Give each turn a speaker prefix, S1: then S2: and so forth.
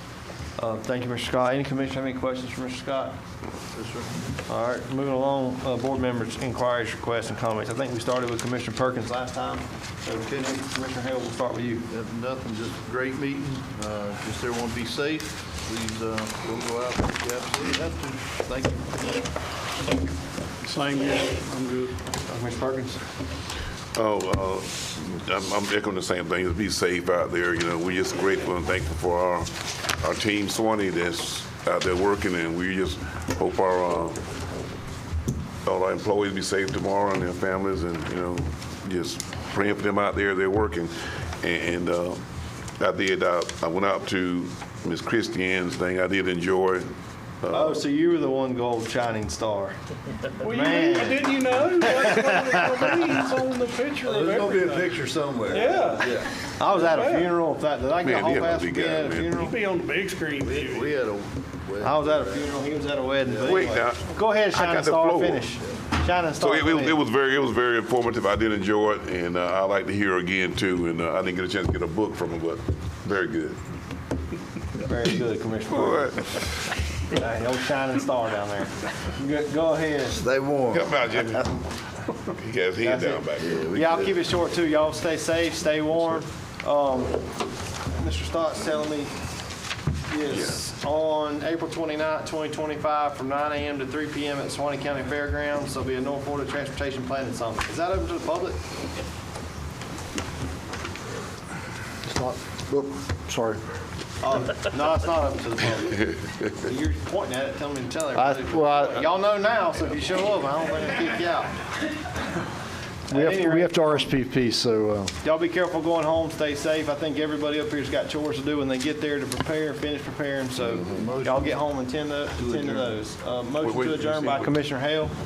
S1: Uh, Thank you, Mr. Scott. Any commissioner have any questions for Mr. Scott? All right, moving along, uh, board members' inquiries, requests, and comments. I think we started with Commissioner Perkins last time, so Commissioner Hale, we'll start with you.
S2: If nothing, just a great meeting. Uh, Just everyone be safe. Please, uh, don't go out if you absolutely have to. Thank you.
S3: Same here, I'm good.
S1: Commissioner Uh, Perkins?
S4: Oh, uh, I'm I'm echoing the same thing. Be safe out there, you know. We're just grateful and thankful for our, our team Swanee that's out there working, and we just hope our, uh, all our employees be safe tomorrow and their families, and, you know, just praying for them out there, they're working. And uh, I did, uh, I went out to Miss Christian's thing. I did enjoy, Uh,
S1: Oh, so you were the one gold shining star.
S3: Well, you
S1: Man.
S3: knew- didn't you know? Like, one of the names on the picture of
S2: Oh, There's gonna be a
S3: everything.
S2: picture somewhere.
S3: Yeah.
S2: Yeah.
S1: I was at a funeral. In fact, did I get
S4: Man,
S1: a whole
S4: yeah,
S1: pass
S4: we
S1: to be
S4: got
S1: at a
S4: it, man.
S1: funeral?
S3: Be on the big screen with
S2: We
S3: you.
S2: we had a. we-
S1: I was at a funeral, he was at a wedding. but
S4: Wait,
S1: anyway.
S4: now.
S1: Go ahead,
S4: I
S1: shining
S4: got the
S1: star,
S4: floor.
S1: finish. Shining
S4: So
S1: star.
S4: it, it,
S1: finish.
S4: it was very it was very informative. I did enjoy it, and uh, I like to hear again too. And uh, I didn't get a chance to get a book from him, but very good.
S1: Very good, Commissioner
S4: All
S1: Perkins.
S4: right.
S1: Hey, Old shining star down there. Go- Go ahead.
S2: Stay warm.
S4: Help out, Jimmy. He has his head
S1: That's
S4: down
S1: it.
S4: back there.
S1: Yeah, I'll keep it short too. Y'all stay safe, stay warm. Um, Mr. Stott's telling me, yes, on April 29th, 2025, from 9 a.m. to 3 p.m. at Swanee County Fairgrounds, there'll be a North Florida Transportation Planning Summit. Is that open to the public?
S5: It's not, oop, sorry.
S1: Um, No, it's not open to the public. You're pointing at it, telling me to tell everybody.
S5: well, I-
S1: Y'all know now, so if you show up, I don't think I'll kick you out.
S5: We
S1: At any
S5: have, we
S1: rate-
S5: have to RSVP, so uh,
S1: Y'all be careful going home, stay safe. I think everybody up here's got chores to do when they get there to prepare, finish preparing, so
S4: Mm-hmm.
S1: y'all get home and tend to, tend to those. Uh, Motion
S4: Wait,
S1: to
S4: wait,
S1: adjourn by
S4: see-
S1: Commissioner Hale,